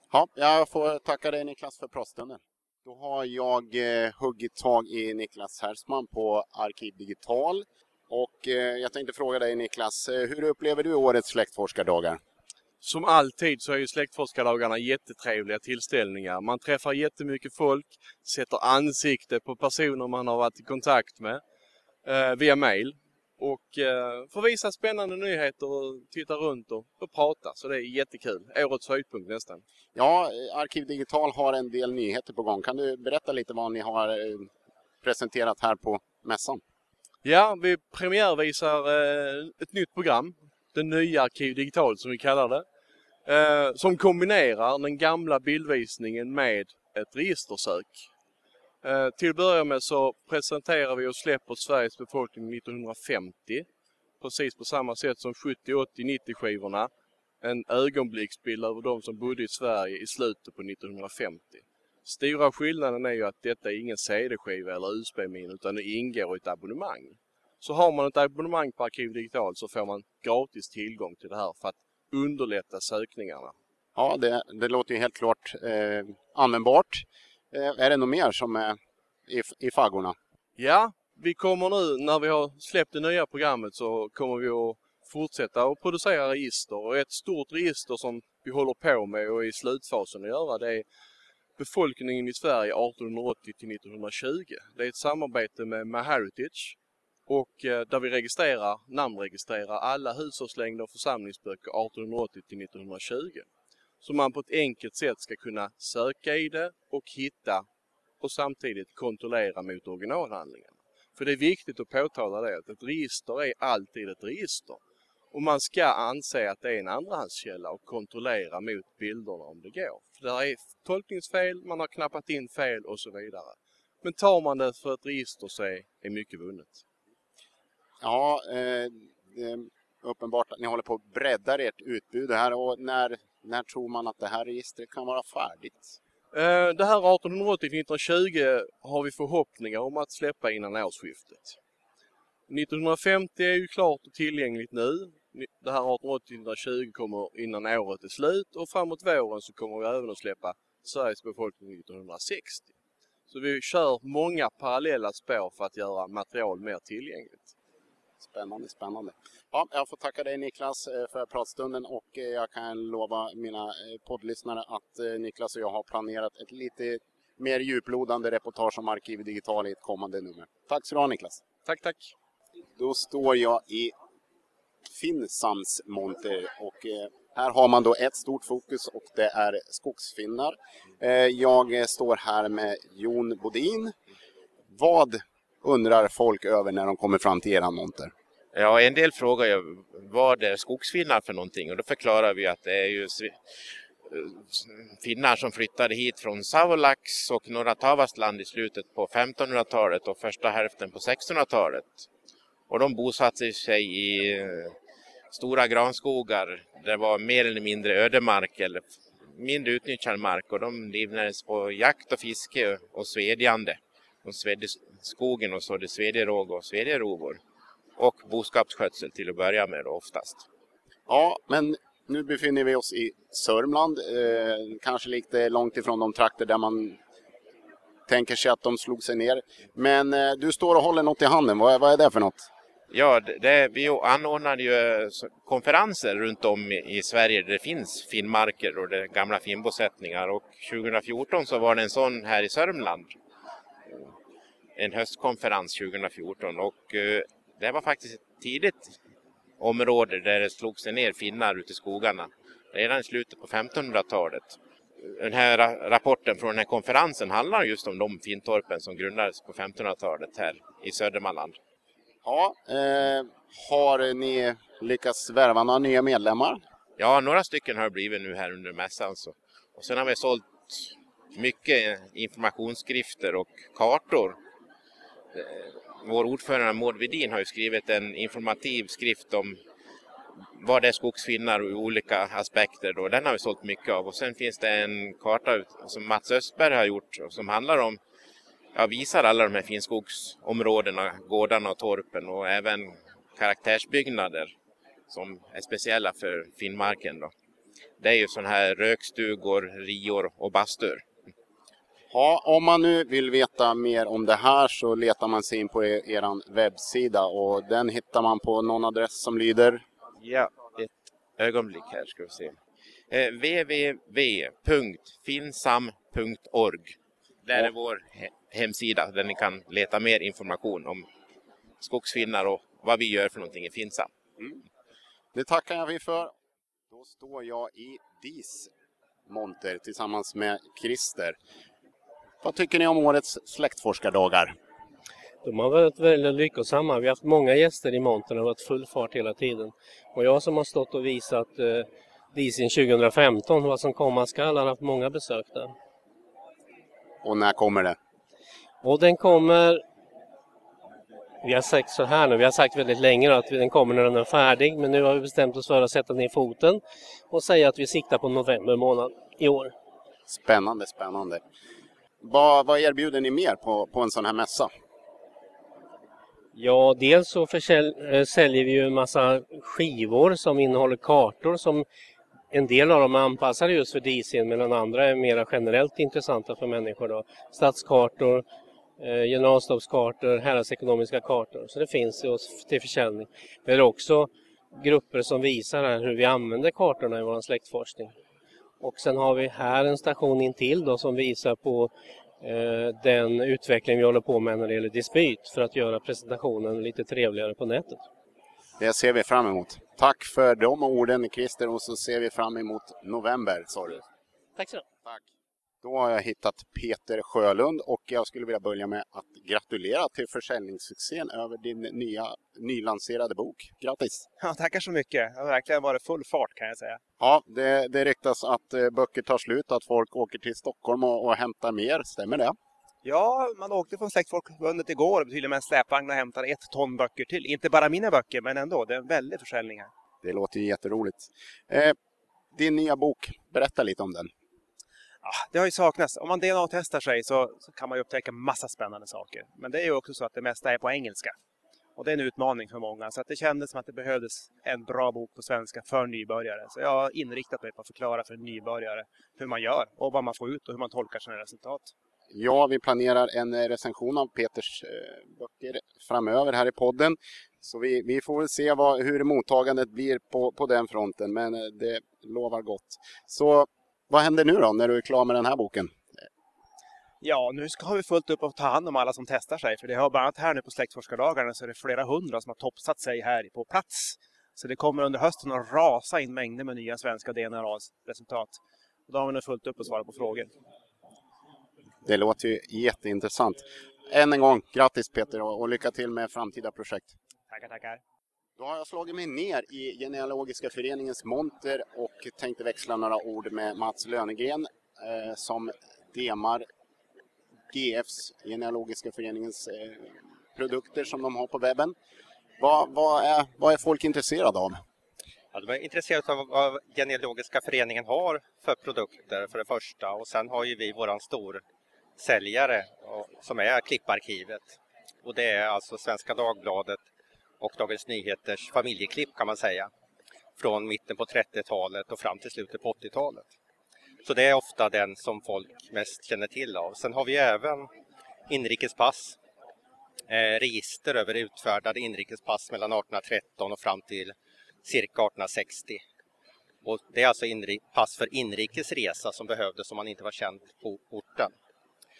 Ja, jag får tacka dig Niklas för pratstunden. Då har jag eh, huggit tag i Niklas Hersman på Arkiv Digital. Och eh, jag tänkte fråga dig Niklas, eh, hur upplever du årets släktforskardagar? Som alltid så är ju släktforskardagarna jättetrevliga tillställningar. Man träffar jättemycket folk, sätter ansikte på personer man har varit i kontakt med eh, via mail och eh, får visa spännande nyheter och titta runt och, och prata. Så det är jättekul. Årets höjdpunkt nästan. Ja, Arkiv Digital har en del nyheter på gång. Kan du berätta lite vad ni har eh, presenterat här på mässan? Ja, vi premiärvisar eh, ett nytt program. Det nya Arkiv Digital som vi kallar det. Eh, som kombinerar den gamla bildvisningen med ett registersök. Eh, till att börja med så presenterar vi och släpper Sveriges befolkning 1950. Precis på samma sätt som 70, 80, 90 skivorna. En ögonblicksbild över de som bodde i Sverige i slutet på 1950. Stora skillnaden är ju att detta är ingen CD-skiva eller USB-minne utan det ingår i ett abonnemang. Så har man ett abonnemang på Arkiv Digital så får man gratis tillgång till det här för att underlätta sökningarna. Ja, det, det låter ju helt klart eh, användbart. Eh, är det något mer som är i, i faggorna? Ja, vi kommer nu när vi har släppt det nya programmet så kommer vi att fortsätta att producera register och ett stort register som vi håller på med och är i slutfasen att göra det är befolkningen i Sverige 1880 till 1920. Det är ett samarbete med MyHeritage och eh, där vi registrerar, namnregistrerar alla hushållslängder och församlingsböcker 1880 till 1920. Så man på ett enkelt sätt ska kunna söka i det och hitta och samtidigt kontrollera mot originalhandlingen. För det är viktigt att påtala det att ett register är alltid ett register. Och man ska anse att det är en andrahandskälla och kontrollera mot bilderna om det går. För det är tolkningsfel, man har knappat in fel och så vidare. Men tar man det för ett register så är, är mycket vunnet. Ja, eh, det är uppenbart att ni håller på att bredda ert utbud här och när, när tror man att det här registret kan vara färdigt? Eh, det här 1880-1920 har vi förhoppningar om att släppa innan årsskiftet. 1950 är ju klart och tillgängligt nu. Det här 1880-1920 kommer innan året är slut och framåt våren så kommer vi även att släppa Sveriges befolkning 1960. Så vi kör många parallella spår för att göra material mer tillgängligt. Spännande, spännande. Ja, jag får tacka dig Niklas eh, för pratstunden och eh, jag kan lova mina eh, poddlyssnare att Niklas och jag har planerat ett lite mer djuplodande reportage om Arkiv Digital i ett kommande nummer. Tack så du ha Niklas. Tack, tack. Då står jag i Finsams monter och här har man då ett stort fokus och det är skogsfinnar. Jag står här med Jon Bodin. Vad undrar folk över när de kommer fram till er monter? Ja, en del frågar ju vad är skogsfinnar för någonting och då förklarar vi att det är ju finnar som flyttade hit från Savolax och norra Tavastland i slutet på 1500-talet och första hälften på 1600-talet. Och de bosatte sig i eh, stora granskogar där det var mer eller mindre ödemark eller mindre utnyttjad mark och de livnades på jakt och fiske och svedjande. De svedde skogen och sådde svedjeråg och svedjerovor och boskapsskötsel till att börja med då oftast. Ja, men nu befinner vi oss i Sörmland, eh, kanske lite långt ifrån de trakter där man tänker sig att de slog sig ner. Men eh, du står och håller något i handen, vad, vad är det för något? Ja, det, vi anordnade ju eh, konferenser runt om i Sverige där det finns finmarker och det gamla finbosättningar och 2014 så var det en sån här i Sörmland. En höstkonferens 2014 och eh, det var faktiskt ett tidigt område där det slog sig ner finnar ute i skogarna. Redan i slutet på 1500-talet. Den här rapporten från den här konferensen handlar just om de fintorpen som grundades på 1500-talet här i Södermanland. Ja, eh, har ni lyckats värva några nya medlemmar? Ja, några stycken har det blivit nu här under mässan. Så. Och sen har vi sålt mycket informationsskrifter och kartor Eh, vår ordförande Maud Vidin har ju skrivit en informativ skrift om vad det är skogsfinnar ur olika aspekter. Då. Den har vi sålt mycket av. Och sen finns det en karta som Mats Östberg har gjort som handlar om, ja, visar alla de här finskogsområdena, gårdarna och torpen och även karaktärsbyggnader som är speciella för Finnmarken. Då. Det är ju sådana här rökstugor, rior och bastur. Ja, om man nu vill veta mer om det här så letar man sig in på er, er webbsida och den hittar man på någon adress som lyder? Ja, ett ögonblick här ska vi se. Eh, www.finsam.org Där är vår he hemsida där ni kan leta mer information om skogsfinnar och vad vi gör för någonting i Finsam. Mm. Det tackar jag för. Då står jag i DIS monter tillsammans med Christer. Vad tycker ni om årets släktforskardagar? De har varit väldigt lyckosamma. Vi har haft många gäster i montern och varit full fart hela tiden. Och jag som har stått och visat eh, Disin 2015, vad som komma skall, har haft många besök där. Och när kommer det? Och den kommer vi har sagt så här nu, vi har sagt väldigt länge att den kommer när den är färdig men nu har vi bestämt oss för att sätta ner foten och säga att vi siktar på november månad i år. Spännande, spännande. Vad, vad erbjuder ni mer på, på en sån här mässa? Ja, dels så eh, säljer vi ju en massa skivor som innehåller kartor som en del av dem är anpassade just för DC medan andra är mer generellt intressanta för människor. Då. Stadskartor, eh, generalstabskartor, häradsekonomiska kartor. Så det finns till försäljning. Vi har också grupper som visar hur vi använder kartorna i vår släktforskning. Och sen har vi här en station intill då som visar på eh, den utveckling vi håller på med när det gäller dispyt för att göra presentationen lite trevligare på nätet. Det ser vi fram emot. Tack för de orden Christer och så ser vi fram emot november du. Tack så Tack. Då har jag hittat Peter Sjölund och jag skulle vilja börja med att gratulera till försäljningssuccén över din nya nylanserade bok. Grattis! Ja, tackar så mycket. Det har verkligen varit full fart kan jag säga. Ja, det, det ryktas att eh, böcker tar slut, att folk åker till Stockholm och, och hämtar mer. Stämmer det? Ja, man åkte från Släktfolkförbundet igår tydligen med en släpvagn och hämtade ett ton böcker till. Inte bara mina böcker, men ändå. Det är en väldig försäljning här. Det låter ju jätteroligt. Eh, din nya bok, berätta lite om den. Ah, det har ju saknats. Om man DNA-testar sig så, så kan man ju upptäcka massa spännande saker. Men det är ju också så att det mesta är på engelska. Och det är en utmaning för många. Så att det kändes som att det behövdes en bra bok på svenska för nybörjare. Så jag har inriktat mig på att förklara för nybörjare hur man gör och vad man får ut och hur man tolkar sina resultat. Ja, vi planerar en eh, recension av Peters eh, böcker framöver här i podden. Så vi, vi får väl se vad, hur mottagandet blir på, på den fronten, men eh, det lovar gott. Så vad händer nu då när du är klar med den här boken? Ja, nu ska vi fullt upp och ta hand om alla som testar sig. För det har bland annat här nu på släktforskardagarna så är det flera hundra som har topsat sig här på plats. Så det kommer under hösten att rasa in mängder med nya svenska DNA-resultat. Och då har vi nu fullt upp att svara på frågor. Det låter ju jätteintressant. Än en gång, grattis Peter och lycka till med framtida projekt. Tackar, tackar. Då har jag slagit mig ner i Genealogiska föreningens monter och tänkte växla några ord med Mats Lönegren eh, som demar GFs, Genealogiska föreningens eh, produkter som de har på webben. Vad, vad, är, vad är folk intresserade av? Ja, de är intresserade av vad Genealogiska föreningen har för produkter för det första och sen har ju vi våran storsäljare som är Klipparkivet. Och det är alltså Svenska Dagbladet och Dagens Nyheters familjeklipp kan man säga. Från mitten på 30-talet och fram till slutet på 80-talet. Så det är ofta den som folk mest känner till av. Sen har vi även inrikespass, eh, register över utfärdade inrikespass mellan 1813 och fram till cirka 1860. Och det är alltså pass för inrikesresa som behövdes om man inte var känd på orten.